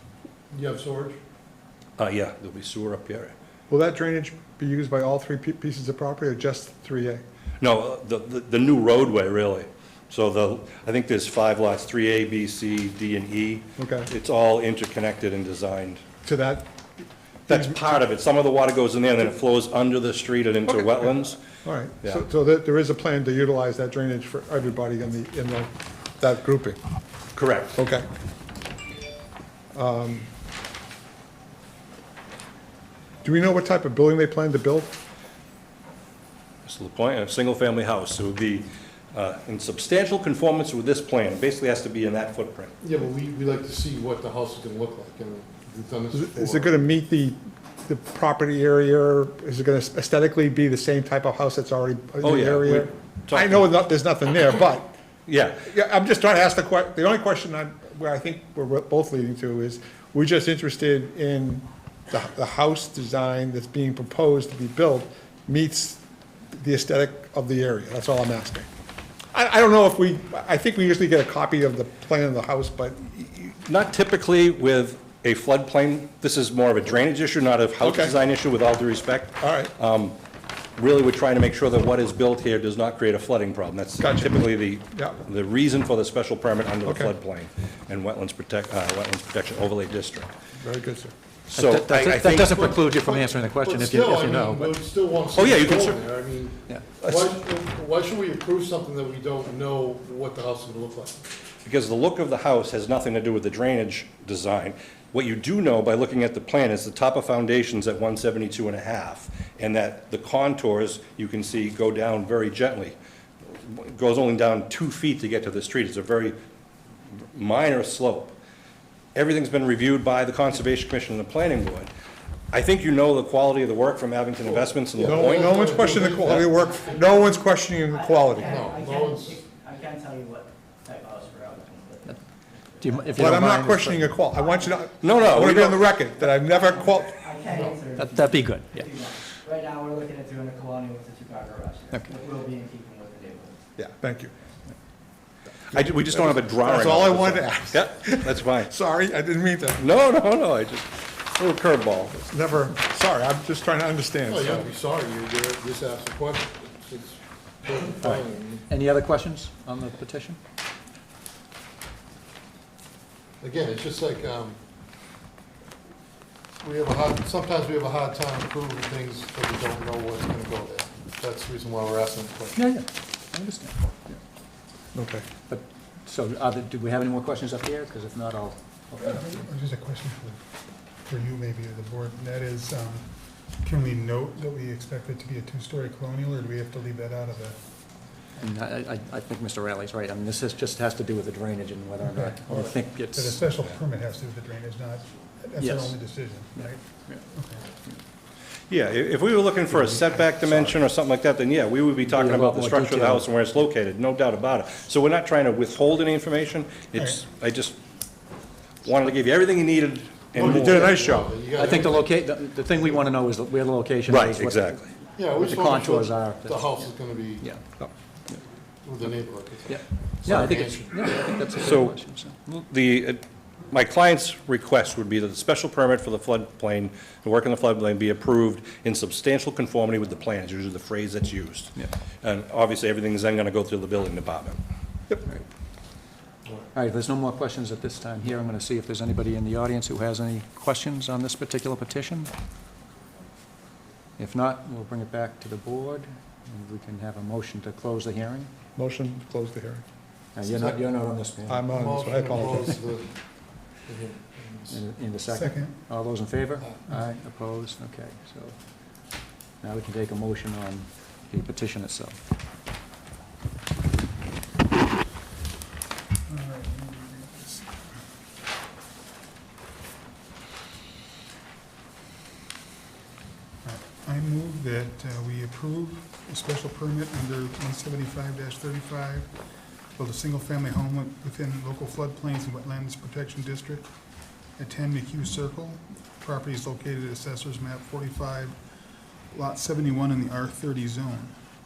You have storage? Uh, yeah, there'll be sewer up here. Will that drainage be used by all three pi- pieces of property or just 3A? No, uh, the, the the new roadway, really. So the, I think there's five lots, 3A, B, C, D, and E. Okay. It's all interconnected and designed. To that, That's part of it. Some of the water goes in there, then it flows under the street and into Okay. wetlands. all right. So- Yeah. So there- there is a plan to utilize that drainage for everybody in the, in the- that grouping? Correct. Okay. Um, Do we know what type of building they plan to build? Mr. LaPointe, a single-family house, so it would be uh, in substantial conformance with this plan, basically has to be in that footprint. Yeah, but we, we like to see what the house is gonna look like, and we've done this Is before. is it going to meet the, the property area? Is it going to aesthetically be the same type of house that's already in Oh, the yeah, area? we- I know not- there's nothing there, but Yeah, Yeah, I'm just trying to ask the que, the only question I, where I think we're both leading to is, we're just interested in the, the house design that's being proposed to be built meets the aesthetic of the area, that's all I'm asking. I, I don't know if we, I think we usually get a copy of the plan of the house, but, not typically with a floodplain. This is more of a drainage issue, not a house Okay. design issue, with all due respect. all right, Really, we're trying to make sure that what is built here does not create a flooding problem. That's Gotcha. typically the, Yeah. the reason for the special permit under the Okay. floodplain and wetlands protect, uh, wetlands protection overlay district. very good, sir. So I That- that- I That think, doesn't preclude you from answering the question But if you, still, if I you mean, know, we but, still want to Oh, see yeah, you what's can going there. I mean, Yeah. why, should- why should we approve something that we don't know what the house is gonna look like? because the look of the house has nothing to do with the drainage design. What you do know by looking at the plan is the top of foundation's at 172 and a half, and that the contours, you can see, go down very gently. It Goes only down two feet to get to the street. It's a very minor slope. Everything's been reviewed by the Conservation Commission and the Planning Board. I think you know the quality of the work from Abington Investments and La No, Pointe. no one's questioning the quality of work, no one's questioning the quality. No, I no can't, one's- I can't tell you what type of house we're out in, but do you- if you But don't I'm not mind. questioning the qual, I want you to. No, no, I want we to be on the don't- record, that I've never qual, I can't answer. that- That'd be good, yeah. if you want. Right now, we're looking at doing a colonial with a two-car garage there, Okay. that will be in keeping with the neighborhood. yeah, thank you. I ju- We just don't have a drawing. That's all I of it. wanted to ask. Yeah, that's fine. Sorry, I didn't mean to. No, no, no, I just, a little curveball. Never, sorry, I'm just trying to understand. Oh, so. yeah, I'd be sorry, you you just asked a question. It's- it's totally fine. Any other questions on the petition? Again, it's just like, um, we have a hard, sometimes we have a hard time approving things that we don't know what's gonna go there. That's the reason why we're asking the question. Yeah, yeah, I understand. Okay. But, so, are there- do we have any more questions up here? Because if not, I'll. Just a question for, for you maybe, or the board, and that is, um, can we note that we expect it to be a two-story colonial, or do we have to leave that out of it? And I, I, I think Mr. Riley's right. I mean, this is, just has to do with the drainage and whether or not, we think That a it's, special permit has to do with the drainage, not, that's our Yes. only decision, right? Yeah, i- if we were looking for a setback dimension or something like that, then yeah, we would be talking a about lot the more structure of the detail. house and where it's located, no doubt about it. So we're not trying to withhold any information, it's, I just wanted to give you everything you needed and You more. did a nice job. You I gotta- think the locate, the, the thing we want to know is where the location is. Right, what- exactly. Yeah, we what the just want to contours know are. the house is gonna be Yeah, with the neighborhood. yeah. Yeah, I think it's, Sorry, yeah, I think that's a So- good question, so. The, uh, my client's request would be that the special permit for the floodplain, the work on the floodplain be approved in substantial conformity with the plans, usually the phrase that's used. Yeah. And obviously, everything's then gonna go through the building department. All right, if there's no more questions at this time here, I'm going to see if there's anybody in the audience who has any questions on this particular petition. If not, we'll bring it back to the board, and we can have a motion to close the hearing. Motion to close the hearing. Now, you're not, you're not on this panel. I'm on, so I Motion to apologize. close the- the- In in the second. Second, All those in favor? Aye, opposed? Okay, so now we can take a motion on the petition itself. all right. let me read this. All right, I move that uh, we approve a special permit under one seventy-five thirty-five, build a single-family home wi- within local floodplains and wetlands protection district at ten McHugh Circle. Property is located at Assessor's Map forty-five, Lot seventy-one in the R thirty zone.